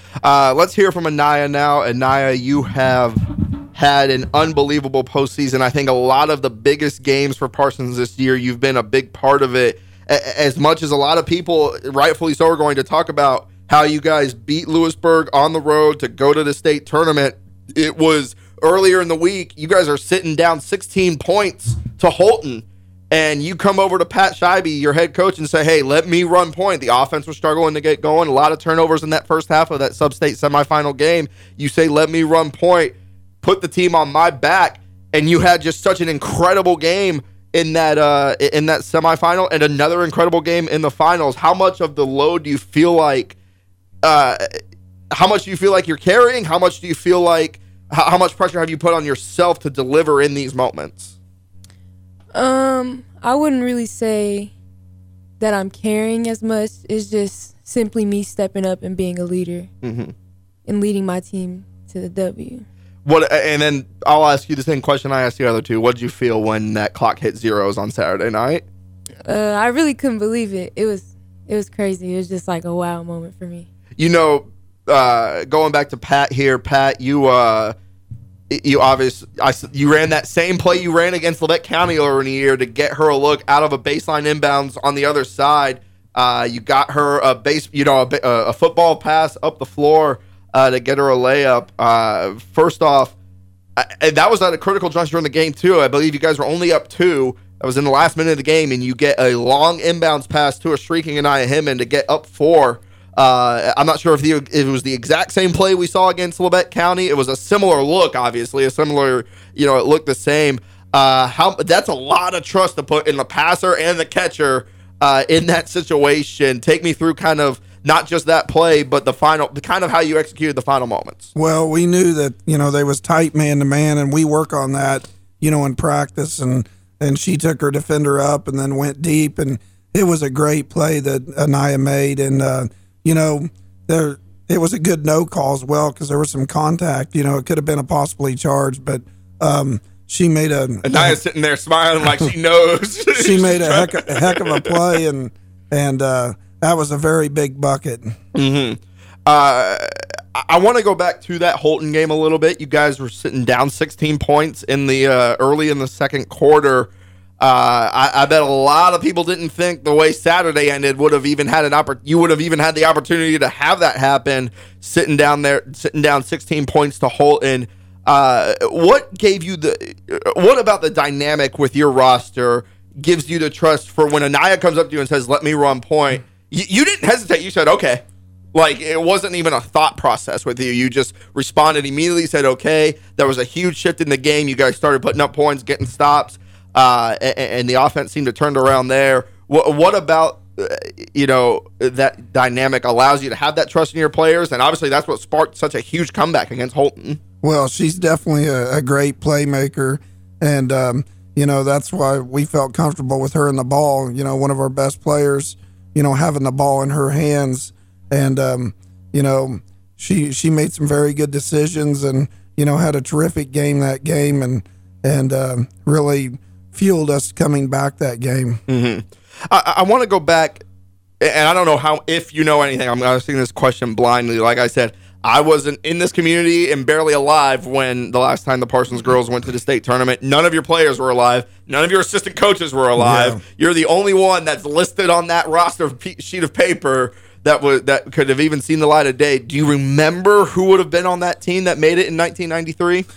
Uh, let's hear from Iniya now. Iniya, you have had an unbelievable postseason. I think a lot of the biggest games for Parsons this year, you've been a big part of it. As much as a lot of people, rightfully so, are going to talk about how you guys beat Louisburg on the road to go to the state tournament, it was earlier in the week, you guys are sitting down 16 points to Holton, and you come over to Pat Schibi, your head coach, and say, hey, let me run point. The offense was struggling to get going. A lot of turnovers in that first half of that sub-state semifinal game. You say, let me run point, put the team on my back, and you had just such an incredible game in that uh, in that semifinal and another incredible game in the finals. How much of the load do you feel like uh, how much do you feel like you're carrying? How much do you feel like how, how much pressure have you put on yourself to deliver in these moments? Um, I wouldn't really say that I'm carrying as much. It's just simply me stepping up and being a leader. Mm-hmm. and leading my team to the W. What? And then I'll ask you the same question I asked the other two. What did you feel when that clock hit zeros on Saturday night? Uh, I really couldn't believe it. It was it was crazy. It was just like a wow moment for me. You know, uh, going back to Pat here, Pat, you uh, you obviously I, you ran that same play you ran against Labette County earlier in the year to get her a look out of a baseline inbounds on the other side. Uh, you got her a base, you know, a, a football pass up the floor uh, to get her a layup. Uh, first off, and that was at a critical juncture in the game too. I believe you guys were only up two. That was in the last minute of the game, and you get a long inbounds pass to a streaking Iniya Hinman to get up four. Uh, I'm not sure if, the, if it was the exact same play we saw against Labette County. It was a similar look, obviously, a similar, you know, it looked the same. Uh, how that's a lot of trust to put in the passer and the catcher uh, in that situation. Take me through kind of not just that play, but the final, kind of how you executed the final moments. Well, we knew that you know they was tight man to man, and we work on that, you know, in practice. And and she took her defender up and then went deep, and it was a great play that Iniya made, and uh, you know, there it was a good no call as well because there was some contact. You know, it could have been a possibly charge, but um, she made a. Iniya's sitting there smiling like she knows. she made a heck, of, a heck of a play, and and uh, that was a very big bucket. Mm-hmm. Uh, I want to go back to that Holton game a little bit. You guys were sitting down 16 points in the uh, early in the second quarter. Uh, I, I, bet a lot of people didn't think the way Saturday ended would have even had an oppor- You would have even had the opportunity to have that happen, sitting down there, sitting down 16 points to Holton. Uh, what gave you the? What about the dynamic with your roster gives you the trust for when Iniya comes up to you and says, "Let me run point." You, you didn't hesitate. You said, "Okay." Like it wasn't even a thought process with you. You just responded immediately. Said, "Okay." There was a huge shift in the game. You guys started putting up points, getting stops uh, and, and, the offense seemed to turn around there. What, what about uh, you know that dynamic allows you to have that trust in your players, and obviously that's what sparked such a huge comeback against Holton. Well, she's definitely a, a great playmaker, and um, you know that's why we felt comfortable with her in the ball. You know, one of our best players. You know, having the ball in her hands, and um, you know she she made some very good decisions, and you know had a terrific game that game, and and um, really fueled us coming back that game. Mm-hmm. I, I want to go back, and I don't know how if you know anything. I'm asking this question blindly. Like I said, I wasn't in this community and barely alive when the last time the Parsons girls went to the state tournament. None of your players were alive. None of your assistant coaches were alive. Yeah. You're the only one that's listed on that roster sheet of paper that was that could have even seen the light of day. Do you remember who would have been on that team that made it in 1993?